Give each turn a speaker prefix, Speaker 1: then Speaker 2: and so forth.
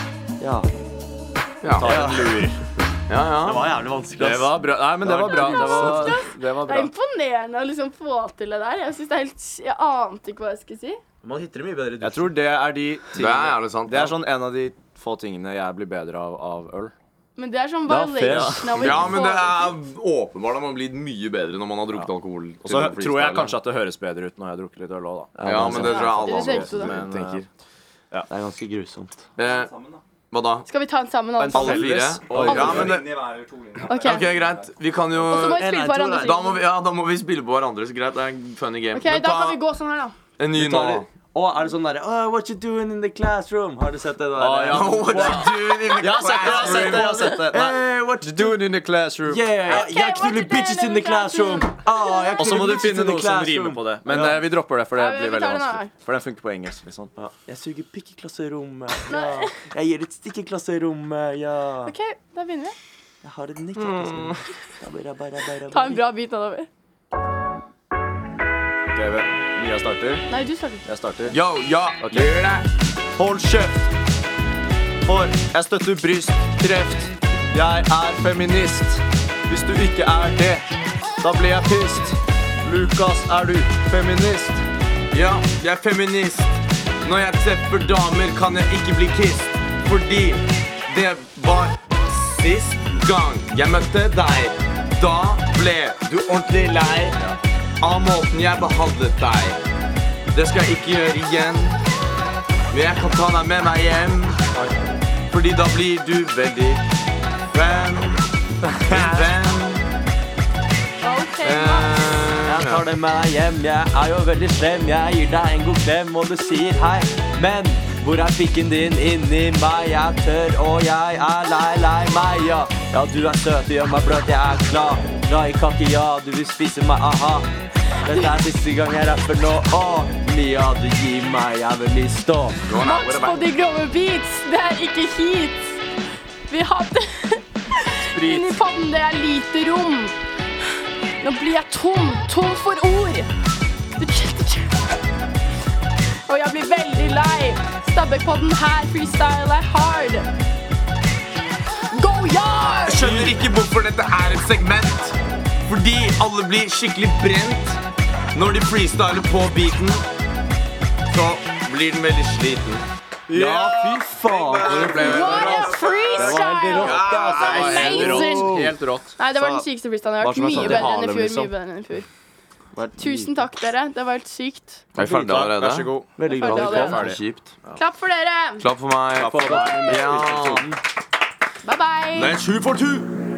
Speaker 1: Ja.
Speaker 2: Ja,
Speaker 3: Ta en lur.
Speaker 2: ja. ja.
Speaker 1: var jævlig vanskelig,
Speaker 3: Det var bra. Nei, men det var bra. Det var, det var
Speaker 4: Det er
Speaker 3: bra.
Speaker 4: imponerende å liksom få til det der. Jeg synes det er helt Jeg ante ikke hva jeg skulle si.
Speaker 1: Man hitter det mye bedre i
Speaker 3: Jeg tror det er de
Speaker 2: Det er
Speaker 3: tingene
Speaker 2: jævlig sant.
Speaker 3: Det er sånn en av de få tingene jeg blir bedre av av øl.
Speaker 4: Men det er sånn
Speaker 1: Ja, fair, ja.
Speaker 4: violation av å
Speaker 2: Ja,
Speaker 4: ikke
Speaker 2: men
Speaker 4: få
Speaker 2: det
Speaker 4: til.
Speaker 2: er åpenbart at man blir mye bedre når man har drukket alkohol.
Speaker 3: Og så tror jeg kanskje at det høres bedre ut når jeg har drukket litt øl òg, da.
Speaker 2: Ja, men det tror jeg alle andre
Speaker 4: Det
Speaker 3: eh,
Speaker 4: ser ut
Speaker 2: også
Speaker 4: som det.
Speaker 2: tenker.
Speaker 1: Det er ganske grusomt.
Speaker 2: Eh, Hva da?
Speaker 4: Skal vi ta den sammen? alle
Speaker 3: En
Speaker 4: sammen?
Speaker 2: Alle
Speaker 3: felles
Speaker 2: fire?
Speaker 3: og-
Speaker 2: Ja, men det,
Speaker 4: Ok.
Speaker 2: ok, greit. Vi kan jo
Speaker 4: Og så må vi spille på hverandre.
Speaker 2: da må vi, ja, da må vi spille på hverandre, så greit. Det er en funny game.
Speaker 4: Ok, Da kan vi gå sånn her, da.
Speaker 2: en ny
Speaker 1: Vi
Speaker 2: nå.
Speaker 1: tar det. Å, er det sånn derre «Å, What you doing in the classroom? Har du sett det der?
Speaker 3: Å, ja.
Speaker 2: What you doing in the
Speaker 3: Jeg har sett det, jeg har sett det! jeg har sett det Nei.
Speaker 2: Hey, what you doing?
Speaker 3: Dude in the classroom.
Speaker 1: Yeah,
Speaker 4: Ok,
Speaker 1: jeg
Speaker 4: what you
Speaker 1: knuller
Speaker 4: doing
Speaker 1: bitches in the classroom. Ah, jeg
Speaker 3: Og så må
Speaker 1: knuller
Speaker 3: du
Speaker 1: bitches
Speaker 3: finne
Speaker 1: in the
Speaker 3: noe som
Speaker 1: classroom.
Speaker 3: rimer på det. Men
Speaker 1: Ja.
Speaker 3: eh, vi dropper det, for det
Speaker 4: Ja, vi-
Speaker 3: blir
Speaker 4: vi
Speaker 3: veldig
Speaker 4: tar den her.
Speaker 3: vanskelig. For den funker på engelsk. liksom
Speaker 1: Ja. Jeg suger pikk i klasserommet. Ja. Jeg gir et stikk i klasserommet. Ja.
Speaker 4: Ok, Da begynner vi.
Speaker 1: Jeg har et nikk i klasserommet.
Speaker 3: Mm.
Speaker 1: Dabba, dabba, dabba, dabba.
Speaker 4: Ta en bra bit nedover.
Speaker 3: Ok, vel. Mia starter.
Speaker 4: Nei, du starter.
Speaker 3: Jeg starter.
Speaker 2: Yo, ja,
Speaker 3: Ok.
Speaker 2: gjør det!
Speaker 3: Hold kjeft! For jeg støtter bryst, kreft. Jeg er feminist. Hvis du ikke er det, da blir jeg pissed. Lukas, er du feminist?
Speaker 2: Ja, jeg er feminist. Når jeg treffer damer, kan jeg ikke bli kissed. Fordi det var sist gang jeg møtte deg. Da ble du ordentlig lei av måten jeg behandlet deg. Det skal jeg ikke gjøre igjen. Men jeg kan ta deg med meg hjem. Fordi da blir du veldig fem. Fem.
Speaker 4: Ja, ok, nice.
Speaker 2: Eh,
Speaker 1: Jeg tar det med deg hjem, jeg er jo veldig slem. Jeg gir deg en god klem, og du sier hei. Men hvor er pikken din inni meg? Jeg er tørr, og jeg er lei, lei meg, ja. Ja, du er søt, du gjør meg bløt, jeg er glad. Glad i kake, ja, du vil spise meg, aha. Dette er siste gang jeg rapper nå, å. Mia, du gir meg, jeg vil bli stå.
Speaker 2: nå er
Speaker 4: Maks
Speaker 2: det
Speaker 4: på
Speaker 2: bare-
Speaker 4: de grove beats, det er ikke hit. Vi hadde Inni pannen, det er lite rom. Nå blir jeg tom, tom for ord. Og jeg blir veldig lei. Stabbekpodden her freestyle er hard. Go yard!
Speaker 2: Skjønner ikke hvorfor dette er et segment. Fordi alle blir skikkelig brent når de freestyler på beaten. Så blir den veldig sliten.
Speaker 1: Ja, fy faen.
Speaker 2: Det ble
Speaker 4: What a
Speaker 1: helt
Speaker 4: freestyle!
Speaker 1: rått.
Speaker 2: altså.
Speaker 3: altså.
Speaker 2: Helt
Speaker 4: Amazing!
Speaker 2: rått. Helt rått.
Speaker 4: Nei, det var den sykeste freestylen jeg har
Speaker 3: Hva
Speaker 4: hørt.
Speaker 3: som er
Speaker 4: Mye
Speaker 3: sant i
Speaker 4: bedre enn i
Speaker 3: Harlem,
Speaker 4: fjor.
Speaker 3: liksom.
Speaker 4: mye bedre enn i fjor. Tusen takk, dere. Det var helt sykt.
Speaker 2: Er vi ferdige allerede?
Speaker 3: Vær så god.
Speaker 1: Veldig
Speaker 4: glad
Speaker 1: glad
Speaker 4: du
Speaker 1: du
Speaker 4: kom.
Speaker 1: kom.
Speaker 2: Ferdig. Kjipt.
Speaker 4: Klapp for dere.
Speaker 2: Klapp for meg.
Speaker 3: Klapp for meg.
Speaker 2: Ja.
Speaker 4: Bye bye.
Speaker 2: Det er sju for tu.